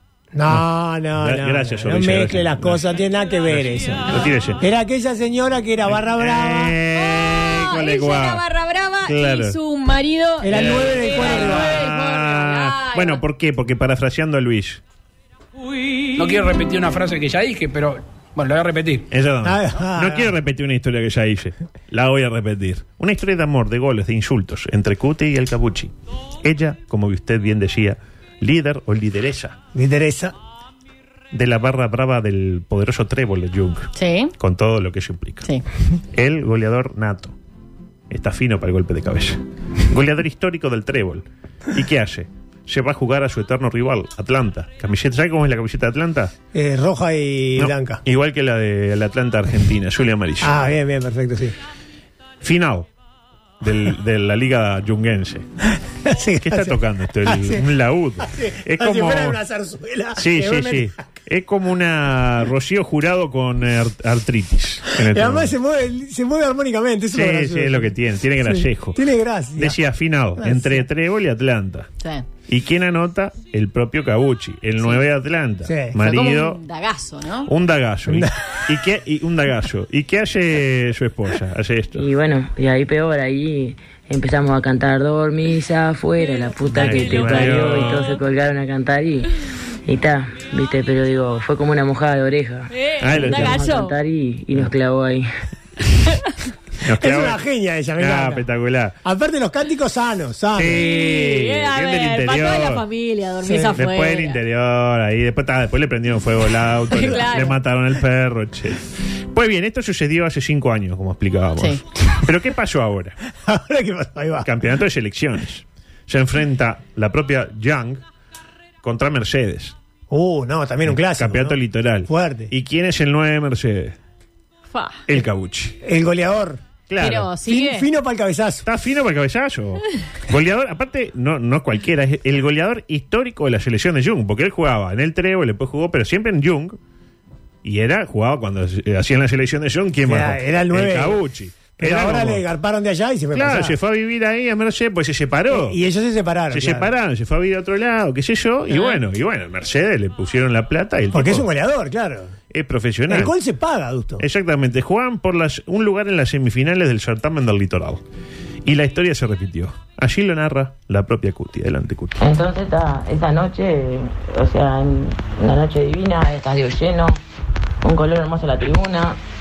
No, no, Gra- no. gracias, no, Orilla, mezcle gracias. las cosas, no tiene nada que ver eso. Era aquella señora que era barra brava. Eh. Ah, Ella era barra brava Claro. y su marido Era el nueve del cuadro el nueve del cuadro Ah, bueno, ¿por qué? Porque parafraseando a Luis. No quiero repetir una frase que ya dije, pero bueno, la voy a repetir. Eso no. Ah, ah, No ah. quiero repetir una historia que ya hice. La voy a repetir. Una historia de amor, de goles, de insultos entre Cuti y el Capuchi. Ella, como usted bien decía, líder o lideresa Lideresa. de la barra brava del poderoso Trébol de Jung. Sí. con todo lo que eso implica. Sí. El goleador nato. Está fino para el golpe de cabeza. Goleador histórico del trébol. ¿Y qué hace? Se va a jugar a su eterno rival, Atlanta. Camiseta, ¿Sabe cómo es la camiseta de Atlanta? Eh, roja y No, blanca. Igual que la de la Atlanta Argentina, Julia Amarilla. Ah, bien, bien, perfecto, sí. Final del- de la liga yunguense. ¿Qué está tocando esto? El- Hace- un laúd. Es Como si como... fuera una zarzuela. Sí, que va sí, a meter- sí. Es como una Rocío Jurado con eh, art- artritis. en Y este además momento. se mueve, se mueve armónicamente. Eso Sí, es lo gracioso. sí, es lo que tiene. Tiene Sí, grasejo. Tiene gracia. Ah, Decía afinado, Gracias. entre Trébol y Atlanta. Sí. ¿Y quién anota? El propio Cabucci, el 9 de Atlanta. Fue como Marido, Oh. un dagazo, ¿no? un dagazo. ¿Y, y qué, y un dagazo. ¿Y qué hace su esposa? Hace esto. Y bueno, y ahí peor, ahí empezamos a cantar dormisa afuera, la puta que Ay, te Dios. parió, y todos se colgaron a cantar y y está, viste, pero digo, fue como una mojada de oreja. Eh, Ahí lo Empezamos tiene. a cantar y, y nos clavó ahí. Nos Es clavó- una genia ella, me Ah, encanta. espectacular. Aparte los cánticos sanos, sanos. Sí, Eh, a gente del ver, para toda la interior. familia, dormís Sí. afuera. Después del interior, ahí, después, ta, después le prendieron fuego el auto, le- Claro. le mataron el perro, che. Pues bien, esto sucedió hace cinco años, como explicábamos. Sí. Pero ¿qué pasó ahora? Ahora que pasó, ahí va. Campeonato de selecciones. se enfrenta la propia Young contra Mercedes. Uh, no, también un clásico. Campeonato ¿no? litoral. Fuerte. ¿Y quién es el 9 de Mercedes? Fa. El Cabuchi. El goleador. Claro. Pero sigue. Fin- fino para el cabezazo. Está fino para el cabezazo. goleador, aparte, no, no es cualquiera, es el goleador histórico de la selección de Jung, porque él jugaba en el Trébol, después jugó, pero siempre en Jung. Y era, jugaba cuando eh, hacían la selección de Jung, ¿quién O sea, más? era el nueve. Cabuchi. Pero Era ahora como- le garparon de allá y se fue Claro, para allá. se fue a vivir ahí a Mercedes, pues se separó. Y ellos se separaron. se claro. separaron, se fue a vivir a otro lado, qué sé yo. Y Ajá. bueno, y bueno, Mercedes le pusieron la plata y el Porque tipo es un goleador, claro. es profesional. El gol se paga, Adusto. Exactamente, jugaban por las, un lugar en las semifinales del certamen del litoral. Y la historia se repitió. Allí lo narra la propia Cuti. Adelante, Cuti. Entonces esta, esta noche, o sea, en- una noche divina, estadio lleno, un color hermoso la tribuna.